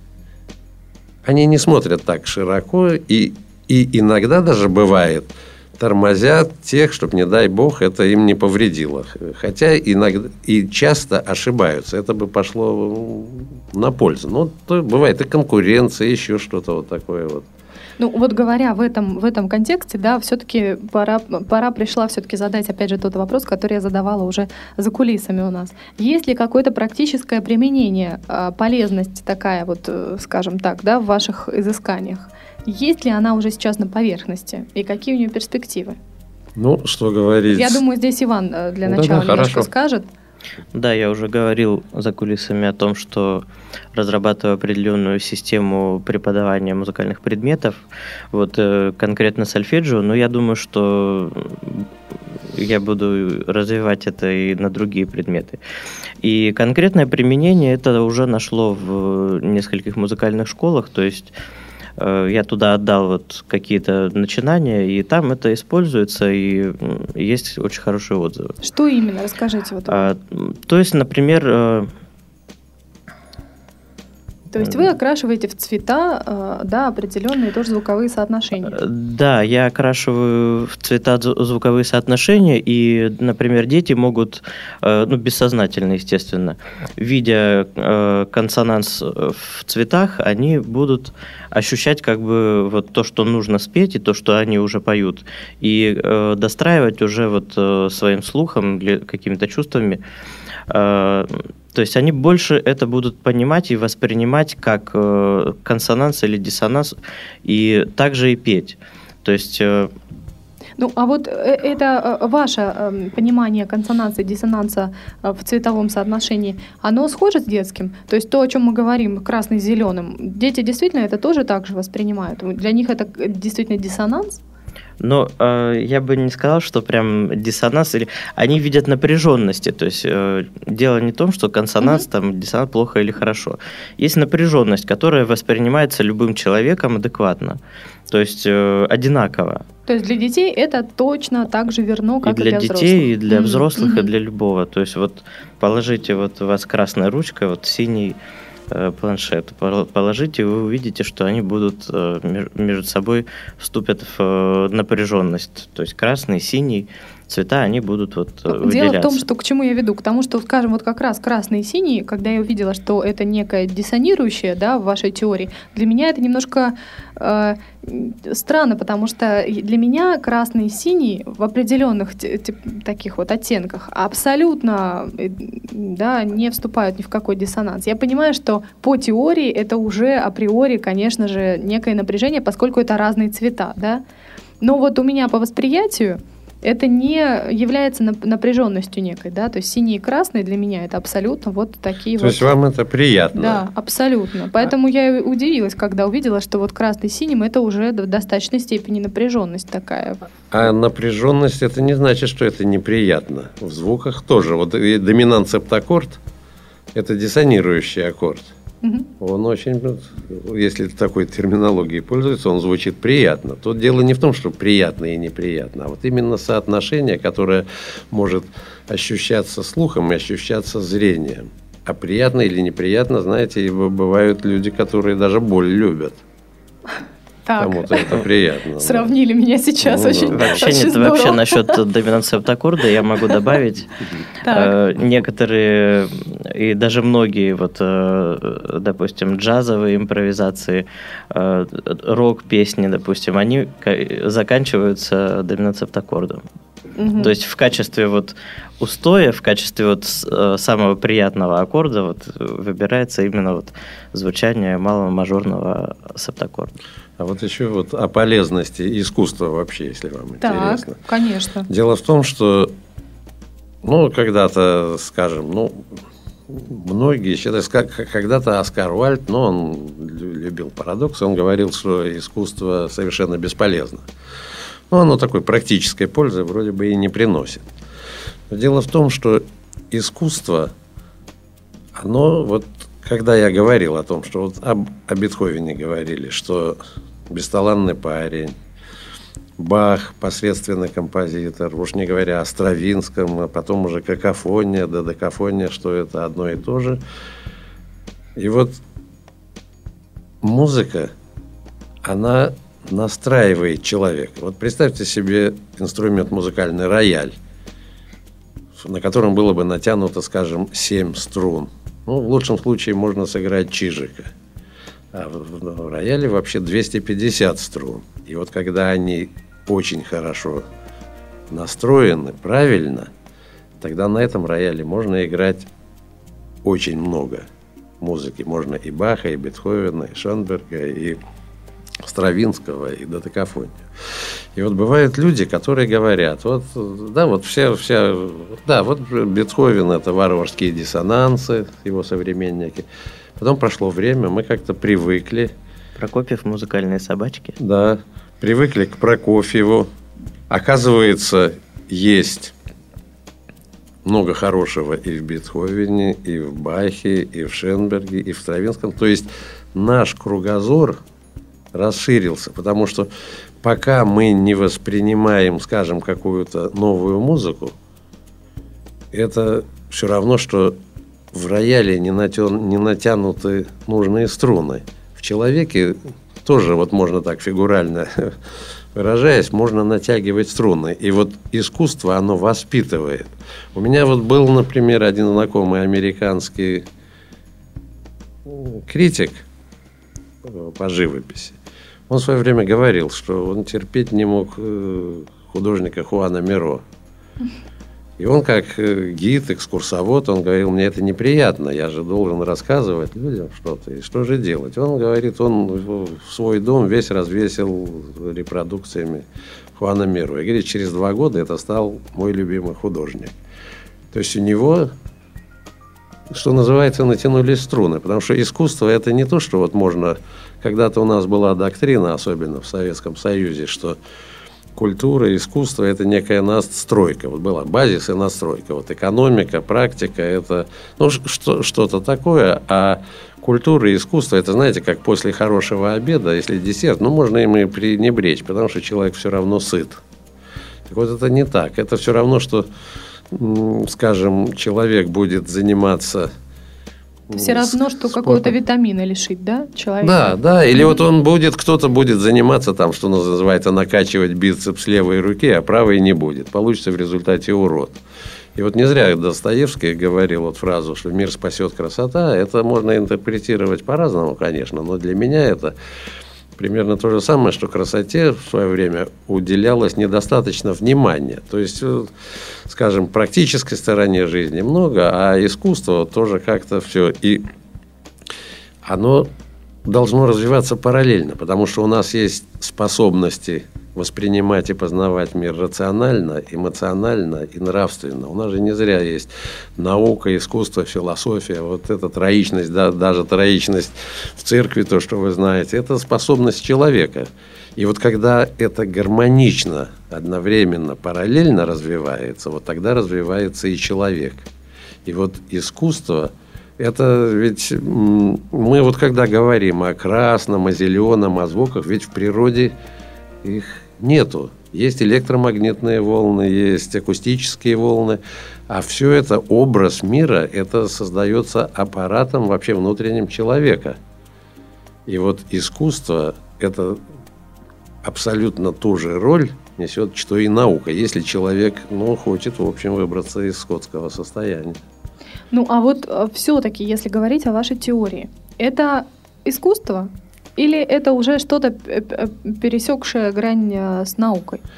они не смотрят так широко, и, и иногда даже бывает, тормозят тех, чтобы, не дай бог, это им не повредило. Хотя иногда и часто ошибаются. Это бы пошло на пользу. Но то бывает и конкуренция, еще что-то вот такое вот. Ну вот говоря в этом, в этом контексте, да, все-таки пора, пора пришла все-таки задать опять же тот вопрос, который я задавала уже за кулисами у нас. Есть ли какое-то практическое применение, а, полезность такая вот, э, скажем так, да, в ваших изысканиях? Есть ли она уже сейчас на поверхности и какие у нее перспективы? Ну, что говорить. Я думаю, здесь Иван э, для начала да, да, немножко хорошо. скажет. Да, я уже говорил за кулисами о том, что разрабатываю определенную систему преподавания музыкальных предметов, вот э, конкретно сольфеджио, но я думаю, что я буду развивать это и на другие предметы. И конкретное применение это уже нашло в нескольких музыкальных школах, то есть Э, я туда отдал вот какие-то начинания, и там это используется, и есть очень хорошие отзывы. Что именно? Расскажите. Вот. А, то есть, например, э, то есть вы окрашиваете в цвета, э, да, определенные тоже звуковые соотношения. Да, я окрашиваю в цвета звуковые соотношения, и, например, дети могут, ну, бессознательно, естественно, видя консонанс в цветах, они будут ощущать как бы вот то, что нужно спеть, и то, что они уже поют, и э, достраивать уже вот э, своим слухом или какими-то чувствами. Э, то есть они больше это будут понимать и воспринимать как э, консонанс или диссонанс, и также и петь. То есть э, ну, а вот это ваше эм, понимание консонанса и диссонанса в цветовом соотношении, оно схоже с детским? То есть то, о чем мы говорим, красный с зеленым, дети действительно это тоже так же воспринимают? Для них это действительно диссонанс? Но э, я бы не сказал, что прям диссонанс или они видят напряженности. То есть э, дело не в том, что консонанс mm-hmm. там диссонанс плохо или хорошо. Есть напряженность, которая воспринимается любым человеком адекватно. То есть э, одинаково. То есть для детей это точно так же верно, как и для, и для детей, взрослых. и для взрослых, mm-hmm. и для любого. То есть вот положите вот у вас красная ручка, вот синий планшет положите, вы увидите, что они будут э, между собой вступят в э, напряженность. То есть красный, синий цвета, они будут вот ну, Дело в том, что к чему я веду? К тому, что, скажем, вот как раз красный и синий, когда я увидела, что это некое диссонирующее да, в вашей теории, для меня это немножко э, странно, потому что для меня красный и синий в определенных таких вот оттенках абсолютно э, да, не вступают ни в какой диссонанс. Я понимаю, что по теории это уже априори, конечно же, некое напряжение, поскольку это разные цвета, да. Но вот у меня по восприятию это не является напряженностью некой, да, то есть синий и красный для меня это абсолютно вот такие то вот. То есть вам это приятно? Да, абсолютно. Поэтому а... я удивилась, когда увидела, что вот красный синим это уже в достаточной степени напряженность такая. А напряженность это не значит, что это неприятно. В звуках тоже. Вот доминант септаккорд – это диссонирующий аккорд. Он очень, если такой терминологией пользуется, он звучит приятно. Тут дело не в том, что приятно и неприятно, а вот именно соотношение, которое может ощущаться слухом и ощущаться зрением. А приятно или неприятно, знаете, бывают люди, которые даже боль любят. Кому-то это приятно. Сравнили да. меня сейчас ну, очень, вообще, очень нет, здорово. Вообще насчет доминанции септаккорда я могу добавить. Э, некоторые и даже многие, вот, э, допустим, джазовые импровизации, э, рок-песни, допустим, они заканчиваются доминанцией септаккордом. Угу. То есть в качестве вот устоя, в качестве вот самого приятного аккорда вот выбирается именно вот звучание малого мажорного септаккорда. А вот еще вот о полезности искусства вообще, если вам так, интересно. конечно. Дело в том, что, ну, когда-то, скажем, ну, многие считают, как когда-то Оскар Уальд, ну, он любил парадокс, он говорил, что искусство совершенно бесполезно. Ну, оно такой практической пользы вроде бы и не приносит. Но дело в том, что искусство, оно вот когда я говорил о том, что вот об, о Бетховене говорили, что бесталанный парень, Бах, посредственный композитор, уж не говоря о Стравинском, а потом уже какофония, да докофония, что это одно и то же. И вот музыка, она настраивает человека. Вот представьте себе инструмент музыкальный рояль, на котором было бы натянуто, скажем, семь струн. Ну, в лучшем случае можно сыграть чижика – а в рояле вообще 250 струн. И вот когда они очень хорошо настроены, правильно, тогда на этом рояле можно играть очень много музыки. Можно и Баха, и Бетховена, и Шонберга, и Стравинского, и Датакофонию. И вот бывают люди, которые говорят, вот, да, вот все, все, да, вот Бетховен – это варварские диссонансы, его современники – Потом прошло время, мы как-то привыкли. Прокофьев «Музыкальные собачки». Да, привыкли к Прокофьеву. Оказывается, есть много хорошего и в Бетховене, и в Бахе, и в Шенберге, и в Стравинском. То есть наш кругозор расширился, потому что пока мы не воспринимаем, скажем, какую-то новую музыку, это все равно, что в рояле не, натян, не натянуты нужные струны. В человеке тоже, вот можно так фигурально выражаясь, можно натягивать струны. И вот искусство, оно воспитывает. У меня вот был, например, один знакомый американский критик по живописи. Он в свое время говорил, что он терпеть не мог э, художника Хуана Миро. И он как э, гид, экскурсовод, он говорил, мне это неприятно, я же должен рассказывать людям что-то. И что же делать? Он говорит, он свой дом весь развесил репродукциями Хуана Миру. И говорит, через два года это стал мой любимый художник. То есть у него, что называется, натянули струны. Потому что искусство это не то, что вот можно... Когда-то у нас была доктрина, особенно в Советском Союзе, что культура, искусство – это некая настройка. Вот была базис и настройка. Вот экономика, практика – это ну, что, что-то такое, а культура и искусство – это, знаете, как после хорошего обеда, если десерт, ну, можно им и пренебречь, потому что человек все равно сыт. Так вот, это не так. Это все равно, что, скажем, человек будет заниматься – все равно, что какого-то витамина лишить, да, человека? Да, да. Или вот он будет, кто-то будет заниматься там, что называется, накачивать бицепс левой руки, а правой не будет. Получится в результате урод. И вот не зря Достоевский говорил вот фразу, что мир спасет красота. Это можно интерпретировать по-разному, конечно, но для меня это примерно то же самое, что красоте в свое время уделялось недостаточно внимания. То есть, э, скажем, практической стороне жизни много, а искусство тоже как-то все. И оно должно развиваться параллельно, потому что у нас есть способности воспринимать и познавать мир рационально, эмоционально и нравственно. У нас же не зря есть наука, искусство, философия. Вот эта троичность, да, даже троичность в церкви, то, что вы знаете, это способность человека. И вот когда это гармонично, одновременно, параллельно развивается, вот тогда развивается и человек. И вот искусство Это ведь мы вот когда говорим о красном, о зеленом, о звуках, ведь в природе их нету. Есть электромагнитные волны, есть акустические волны, а все это образ мира, это создается аппаратом вообще внутренним человека. И вот искусство – это абсолютно ту же роль несет, что и наука, если человек ну, хочет, в общем, выбраться из скотского состояния. Ну, а вот э, все-таки, если говорить о вашей теории, это искусство или это уже что-то пересекшее грань э, с наукой?